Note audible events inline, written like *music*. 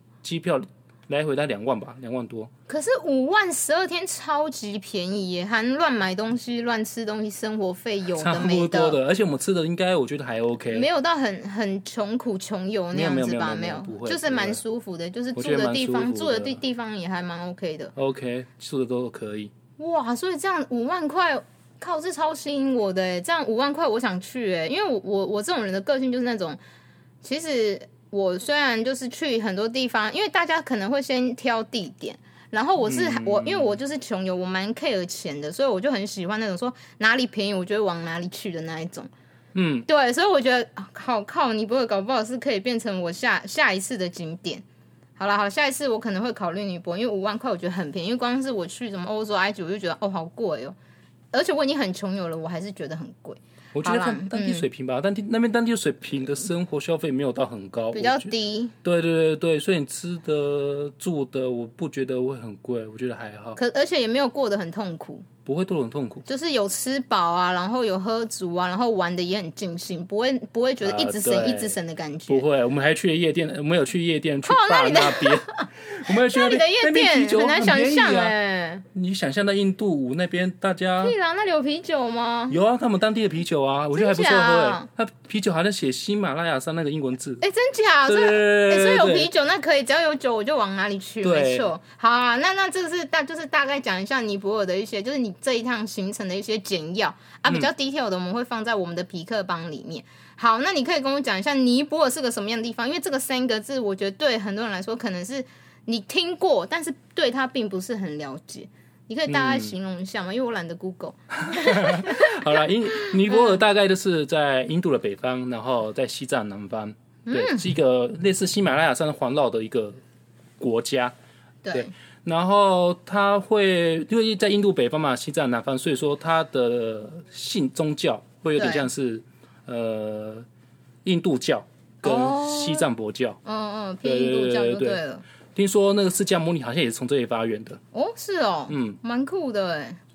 机票来回大概两万吧，两万多。可是五万十二天超级便宜耶，含乱买东西、乱吃东西、生活费有 *laughs* 差的不没多的，而且我们吃的应该我觉得还 OK，没有到很很穷苦穷游那样没有子吧？没有没有有没有不，会就是蛮舒服的，就是住我觉得的蛮地舒方服住的的地地方也还蛮 OK 的。 OK，住的都可以。哇，所以这样五万块，靠，这超吸引我的哎！这样五万块我想去哎，因为我我我这种人的个性就是那种，其实我虽然就是去很多地方，因为大家可能会先挑地点。然后我是、我，因为我就是穷游，我蛮 care 钱的，所以我就很喜欢那种说哪里便宜，我就会往哪里去的那一种。嗯，对，所以我觉得啊好靠你不会搞不好是可以变成我下下一次的景点。好了，好，下一次我可能会考虑尼泊尔，因为五万块我觉得很便宜，因为光是我去什么欧洲、埃及，我就觉得哦好贵哦，而且我已经很穷游了，我还是觉得很贵，我觉得好啦嗯看当地水平吧，当地那边当地水平的生活消费没有到很高，比较哦我觉得。低。对对对对，所以你吃的住的，我不觉得会很贵，我觉得还好，可而且也没有过得很痛苦，不会都很痛苦。就是有吃饱啊，然后有喝足啊，然后玩的也很尽兴，不会不会觉得一直省、啊对一直省的感不觉。会，我们还去了夜店，我们有去夜店哦去坝那 *laughs* 边，我们有去那那里边的夜那边啤店酒很难想象哎、哎、你想象到印度舞那边，大家对啦，那里有啤酒吗？有啊，他们当地的啤酒啊，我觉得还不错喝真哎、假他啤酒还在写喜马拉雅山那个英文字，哎、真假？对所以对欸所以对有对啤对，酒那可以，只要有酒我就往哪里去，对没错。好啊，那那这是大就是大概讲一下尼泊尔的一些，就是你这一趟行程的一些简要啊，比较 detail 的我们会放在我们的皮克邦里面。好，那你可以跟我讲一下尼泊尔是个什么样的地方？因为这个三个字，我觉得对很多人来说可能是你听过，但是对它并不是很了解。你可以大概形容一下吗？因为我懒得 Google。好了，印尼泊尔大概就是在印度的北方，然后在西藏南方，嗯对，是一个类似喜马拉雅山环绕的一个国家。对，对然后它会因为在印度北方嘛，西藏南方，所以说它的信宗教会有点对像是呃印度教跟哦西藏佛教。嗯嗯，偏印度教就对了。听说那个释迦牟尼好像也是从这里发源的。哦，是哦，嗯，蛮酷的哎。